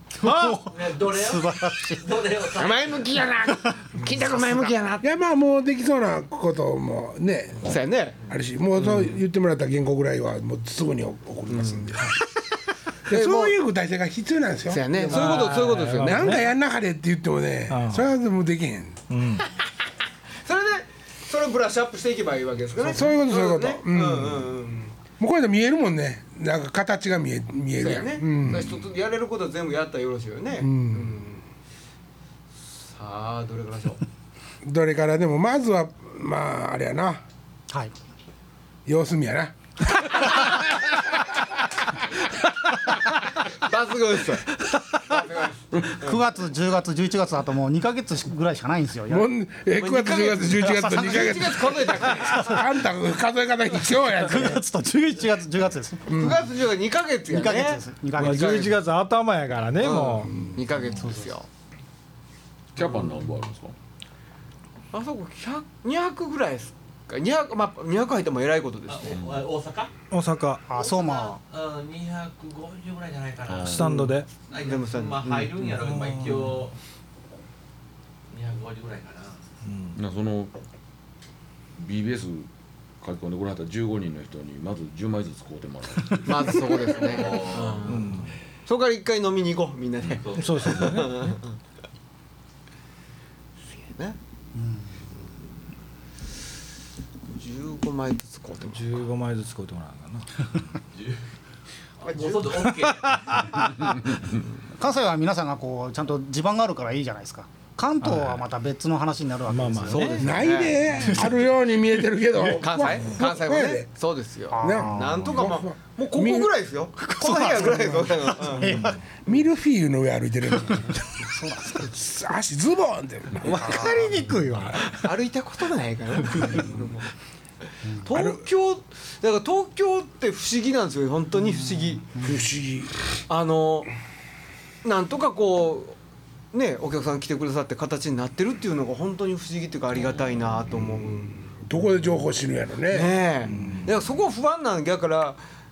どれをどれをさ前向きやな金太君前向きやないやまあもうできそうなこともねそうやねあるしもうそう言ってもらった原稿ぐらいはもうすぐに送りますんで、 でそういう具体性が必要なんですよそうやねそういうことそういうことですよねなんかやんなはれって言ってもねうんそれはもうできへんそれでそれをブラッシュアップしていけばいいわけですからねそうそういうことそういうことねううんんうんうんもうこういうの見えるもんねなんか形が見え見えるそうややんね、うんだから一つやれることは全部やったらよろしいよね、うんさあどれからでしょうどれからでもまずはまああれやなはい様子見やなすごいです9月10月11月あともう2か月ぐらいしかないんですよもんえ9月10月11月と2か1月月数えたからあんた数え方一緒やつ9月と11月10月です9月10月2ヶ月や2ねか月です2かまあ、月11月頭やからね、もう2ヶ月ですよキャパ何本あるんですかあそこ100 200ぐらいですか200まあ200入っても偉いことですねあお大阪大阪あそうまうん250ぐらいじゃないかなスタンドで、あでもさまあ入るんやろまあ一応250ぐらいかななその BBS 書き込んでこれはった15人の人にまず10枚ずつ買うてもらうまずそこで すねうん、そこから一回飲みに行こうみんなでそうそうそうねね15枚ずつ買うても15枚ずつ買うてもらうかなあもうそうで OK あ関西は皆さんがこうちゃんと地盤があるからいいじゃないですか関東はまた別の話になるわけですよまあまあねねないであるように見えてるけど関西関西もねそうですよあーなんとかまあもうここみんぐらいですよこの部屋ぐらいですようんミルフィーユの上歩いてる 足ズボンって分かりにくいわ歩いたことないから東京だから東京って不思議なんですよ本当に不思議不思議あのなんとかこうねお客さん来てくださって形になってるっていうのが本当に不思議っていうかありがたいなと思うどこで情報知るんやろねねえだからそこ不安なんだから